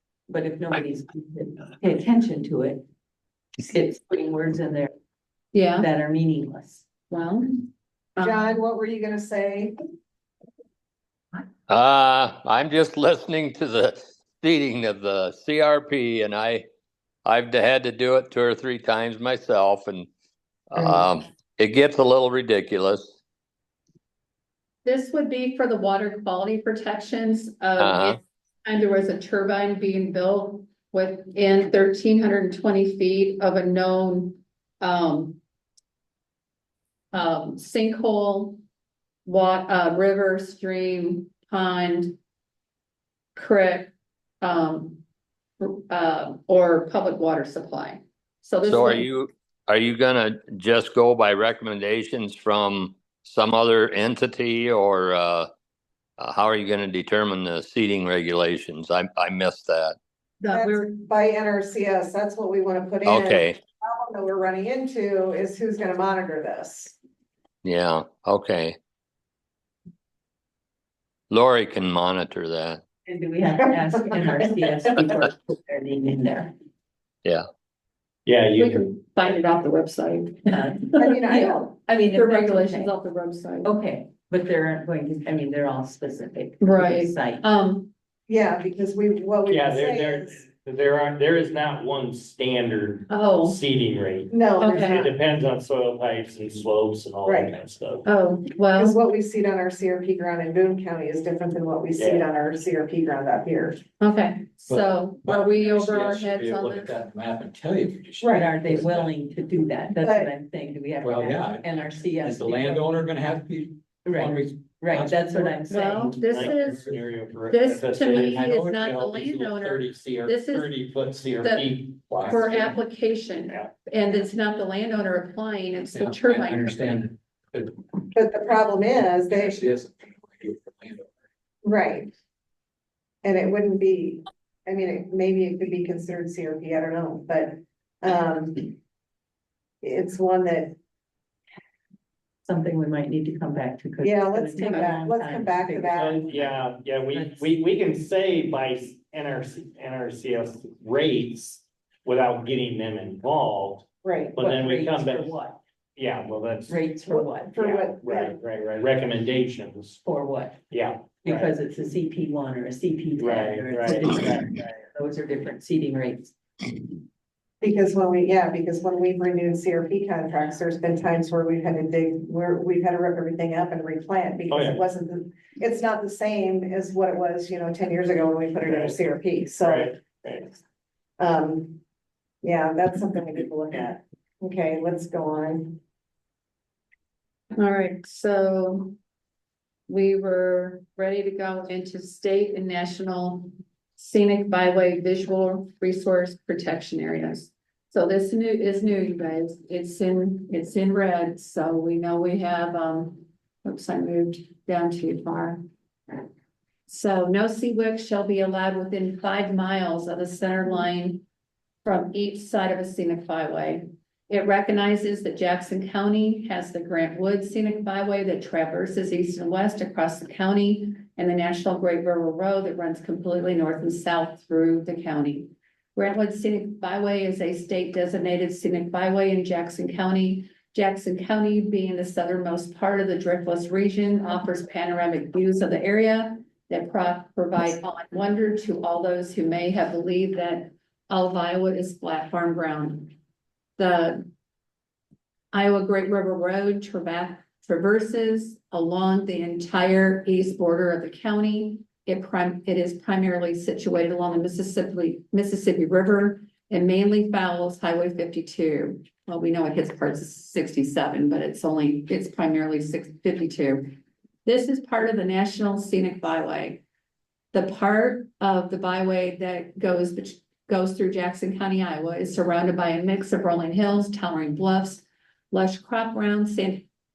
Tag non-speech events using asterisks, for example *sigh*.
But if nobody's paying attention to it, it's putting words in there Yeah, that are meaningless. well. um, John, what were you gonna say? Uh, I'm just *laughs* listening to the seating of the CRP and I, I've had to do it two or three times myself and, um, it gets a little ridiculous. This would be for the water quality protections Uh-huh. of, and there was a turbine being built within thirteen hundred and twenty feet of a known, um, um, sinkhole, wa- uh, river, stream, pond, creek, um, uh, or public water supply. So this. So are is- you, are you gonna just go by recommendations from some other entity or, uh, uh, how are you gonna determine the seating regulations? I, I missed that. that That's we're- By NRCS, that's what we wanna put in. Okay, The Problem that we're running into is who's gonna monitor this. yeah, okay. Lori can monitor that. And do we have to ask *laughs* NRCS before we put their name in there? Yeah, you We can, Find it off the website. Uh, I mean, I don't, I mean. if The that's regulations okay. off the website. Okay, but they're going to, I mean, they're all specific. to the Right. Site. Um, yeah, because we, what we yeah, can there, say there, is, there are, there is not one standard oh, seeding rate. no, there's Okay. not. It depends on soil types and slopes and all that kind of stuff. oh, Because well, what we seed on our CRP ground in Boone County is different than what we seed Yeah. on our CRP ground up here. okay, so are we over our Yes, heads yeah, on Look at this? that map and tell you. if you're But are they willing to do that? That's But- what I'm saying. Do we have to Well, ask NRCS? Is the before- landowner gonna have to be? Right, right. That's what I'm Well, saying. this Like is, scenario for this FSA. to me I know is it's not the got all these little landowner, Thirty CR, This is thirty foot CRP. plots. for application, Yeah. and it's not the landowner applying, it's Yeah, the I turbine. Understand. But the problem is, they, Actually, it's a idea for landowner. right. And it wouldn't be, I mean, it- maybe it could be considered CRP, I don't know, but, um. It's one that, Something we might need to come back to. 'cause yeah, it's let's gonna come take a back, long let's time come back to figure that. And yeah, yeah, we, That's- we, we can say by s- NRC, NRCS rates without getting them involved. Right, But then we rates come for back, what? yeah, well, that's. Rates for what? For yeah, what- Right, right, right, recommendations, For what? yeah. Because it's a CP one or a CP Right, ten or it's a right, different, right, right. those are different seating rates. because when we, yeah, because when we've renewed CRP contracts, there's been times where we've had to dig, where we've had to rip everything up and replant because Oh, yeah. it wasn't, the it's not the same as what it was, you know, ten years ago when we put it in a Right. CRP, so. Right, right. Um, yeah, that's something we need to look at. Okay, let's go on. All right, so we were ready to go into state and national scenic byway visual resource protection areas. So this new is new, you guys. It's in, it's in red, so we know we have, um, oops, I moved down too far. So no sea wick shall be allowed within five miles of the center line from each side of a scenic byway. It recognizes that Jackson County has the Grant Woods Scenic Byway that traverses east and west across the county and the National Great River Road that runs completely north and south through the county. Grant Woods Scenic Byway is a state designated scenic byway in Jackson County. Jackson County, being the southernmost part of the Driftless region, offers panoramic views of the area that pro- provide awe and wonder to all those who may have believed that all of Iowa is flat farm ground the Iowa Great River Road trava- traverses along the entire east border of the county. It prim, it is primarily situated along the Mississippi, Mississippi River and mainly follows Highway fifty-two. Well, we know it hits parts of sixty-seven, but it's only, it's primarily six, fifty-two. This is part of the National Scenic Byway. The part of the byway that goes bet- goes through Jackson County, Iowa, is surrounded by a mix of rolling hills, towering bluffs, lush crop grounds, sand,